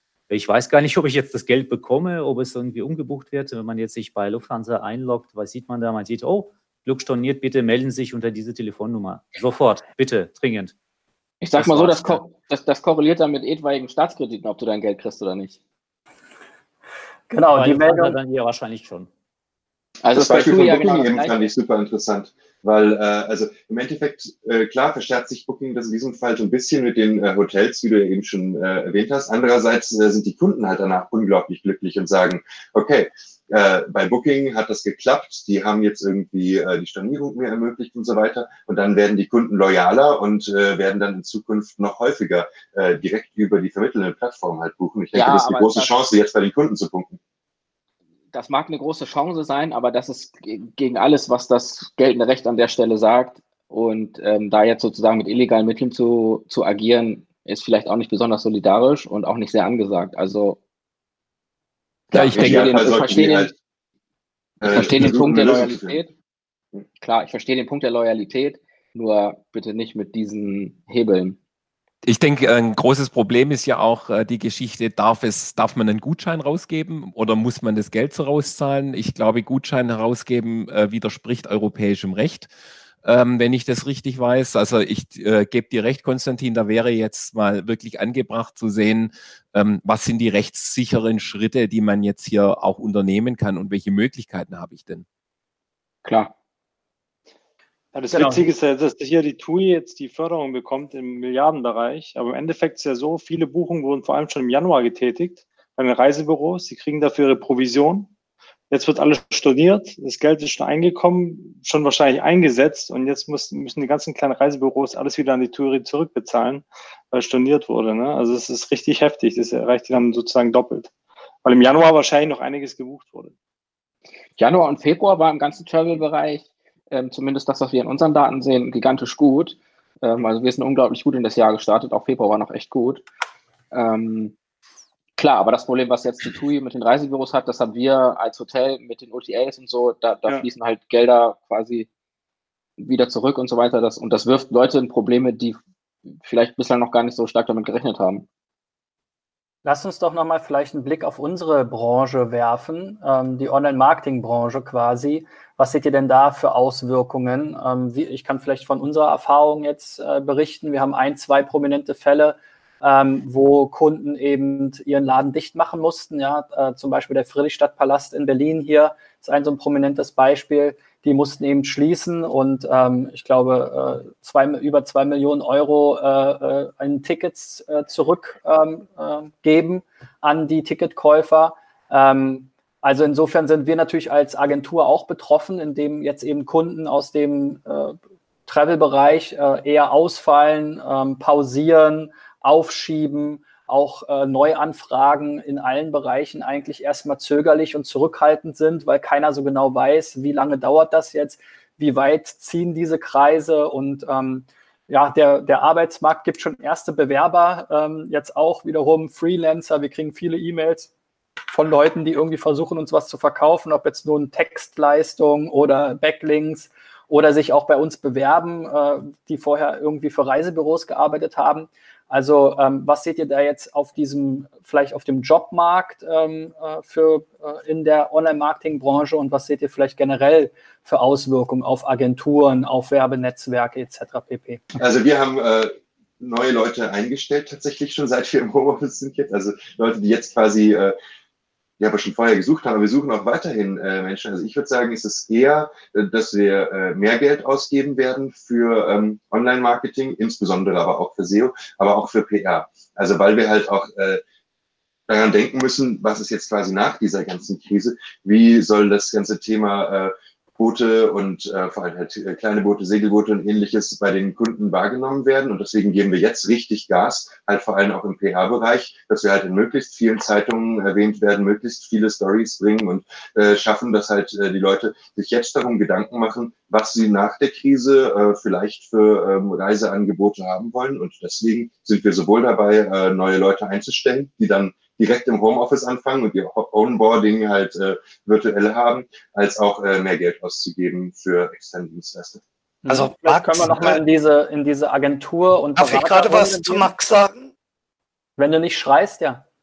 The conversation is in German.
Ich weiß gar nicht, ob ich jetzt das Geld bekomme, ob es irgendwie umgebucht wird. Wenn man jetzt sich bei Lufthansa einloggt, was sieht man da? Man sieht, oh, Glück storniert, bitte melden Sie sich unter diese Telefonnummer. Sofort, bitte, dringend. Ich sag das mal so, das, ko das, das, korreliert dann mit etwaigen Staatskrediten, ob du dein Geld kriegst oder nicht. Genau, die Meldung dann hier wahrscheinlich schon. Also das, das Beispiel von ja Booking genau eben fand ich super interessant. Weil äh, also im Endeffekt, äh, klar, verstärkt sich Booking das in diesem Fall so ein bisschen mit den äh, Hotels, wie du eben schon äh, erwähnt hast. Andererseits äh, sind die Kunden halt danach unglaublich glücklich und sagen, okay, äh, bei Booking hat das geklappt, die haben jetzt irgendwie äh, die Stornierung mir ermöglicht und so weiter. Und dann werden die Kunden loyaler und äh, werden dann in Zukunft noch häufiger äh, direkt über die vermittelnde Plattform halt buchen. Ich denke, Ja, das ist eine aber große Chance, jetzt bei den Kunden zu punkten. Das mag eine große Chance sein, aber das ist ge- gegen alles, was das geltende Recht an der Stelle sagt. Und ähm, da jetzt sozusagen mit illegalen Mitteln zu, zu agieren, ist vielleicht auch nicht besonders solidarisch und auch nicht sehr angesagt. Also Ja, ich Im denke, den- Idealfall ich verstehe den- halt, ich äh, verstehe den Punkt der. Loyalität. Klar, ich verstehe den Punkt der Loyalität, nur bitte nicht mit diesen Hebeln. Ich denke, ein großes Problem ist ja auch äh, die Geschichte, darf es, darf man einen Gutschein rausgeben oder muss man das Geld so rauszahlen? Ich glaube, Gutschein herausgeben äh, widerspricht europäischem Recht, ähm, wenn ich das richtig weiß. Also ich äh, gebe dir recht, Konstantin, da wäre jetzt mal wirklich angebracht zu sehen, ähm, was sind die rechtssicheren Schritte, die man jetzt hier auch unternehmen kann und welche Möglichkeiten habe ich denn? Klar. Ja, das Genau. Witzige ist ja, dass hier die TUI jetzt die Förderung bekommt im Milliardenbereich. Aber im Endeffekt ist ja so, viele Buchungen wurden vor allem schon im Januar getätigt bei den Reisebüros. Sie kriegen dafür ihre Provision. Jetzt wird alles storniert. Das Geld ist schon eingekommen, schon wahrscheinlich eingesetzt. Und jetzt müssen, müssen die ganzen kleinen Reisebüros alles wieder an die TUI zurückbezahlen, weil storniert wurde. Ne? Also es ist richtig heftig. Das erreicht die dann sozusagen doppelt. Weil im Januar wahrscheinlich noch einiges gebucht wurde. Januar und Februar war im ganzen Travel-Bereich, ähm, zumindest das, was wir in unseren Daten sehen, gigantisch gut. Ähm, also wir sind unglaublich gut in das Jahr gestartet. Auch Februar war noch echt gut. Ähm, klar, aber das Problem, was jetzt die TUI mit den Reisebüros hat, das haben wir als Hotel mit den OTAs und so, da, da Ja. fließen halt Gelder quasi wieder zurück und so weiter. Das, und das wirft Leute in Probleme, die vielleicht bislang noch gar nicht so stark damit gerechnet haben. Lass uns doch nochmal vielleicht einen Blick auf unsere Branche werfen, ähm, die Online-Marketing-Branche quasi. Was seht ihr denn da für Auswirkungen? Ähm, wie, ich kann vielleicht von unserer Erfahrung jetzt äh, berichten. Wir haben ein, zwei prominente Fälle, ähm, wo Kunden eben ihren Laden dicht machen mussten. Ja, äh, zum Beispiel der Friedrichstadtpalast in Berlin hier ist ein so ein prominentes Beispiel. Die mussten eben schließen und ähm, ich glaube, äh, zwei, über zwei Millionen Euro äh, äh, in Tickets äh, zurückgeben ähm, äh, an die Ticketkäufer. Ähm, also insofern sind wir natürlich als Agentur auch betroffen, indem jetzt eben Kunden aus dem äh, Travel-Bereich äh, eher ausfallen, ähm, pausieren, aufschieben, auch äh, Neuanfragen in allen Bereichen eigentlich erstmal zögerlich und zurückhaltend sind, weil keiner so genau weiß, wie lange dauert das jetzt, wie weit ziehen diese Kreise und ähm, ja, der, der Arbeitsmarkt gibt schon erste Bewerber, ähm, jetzt auch wiederum Freelancer. Wir kriegen viele E-Mails von Leuten, die irgendwie versuchen, uns was zu verkaufen, ob jetzt nun Textleistung oder Backlinks oder sich auch bei uns bewerben, äh, die vorher irgendwie für Reisebüros gearbeitet haben. Also ähm, was seht ihr da jetzt auf diesem, vielleicht auf dem Jobmarkt ähm, äh, für äh, in der Online-Marketing-Branche und was seht ihr vielleicht generell für Auswirkungen auf Agenturen, auf Werbenetzwerke etc. pp? Also wir haben äh, neue Leute eingestellt tatsächlich schon seit wir im Homeoffice sind jetzt. Also Leute, die jetzt quasi äh, ja, aber schon vorher gesucht haben, wir suchen auch weiterhin äh, Menschen. Also ich würde sagen, es ist eher, äh, dass wir äh, mehr Geld ausgeben werden für ähm, Online-Marketing, insbesondere aber auch für SEO, aber auch für PR. Also weil wir halt auch äh, daran denken müssen, was ist jetzt quasi nach dieser ganzen Krise, wie soll das ganze Thema äh, Boote und äh, vor allem halt äh, kleine Boote, Segelboote und ähnliches bei den Kunden wahrgenommen werden. Und deswegen geben wir jetzt richtig Gas, halt vor allem auch im PR-Bereich, dass wir halt in möglichst vielen Zeitungen erwähnt werden, möglichst viele Stories bringen und äh, schaffen, dass halt äh, die Leute sich jetzt darum Gedanken machen, was sie nach der Krise äh, vielleicht für ähm, Reiseangebote haben wollen. Und deswegen sind wir sowohl dabei, äh, neue Leute einzustellen, die dann direkt im Homeoffice anfangen und ihr Onboarding halt äh, virtuell haben, als auch äh, mehr Geld auszugeben für externe Dienstleister. Also, vielleicht können wir Max, nochmal in diese, in diese Agentur und Darf ich gerade was zu? Max sagen? Wenn du nicht schreist, ja.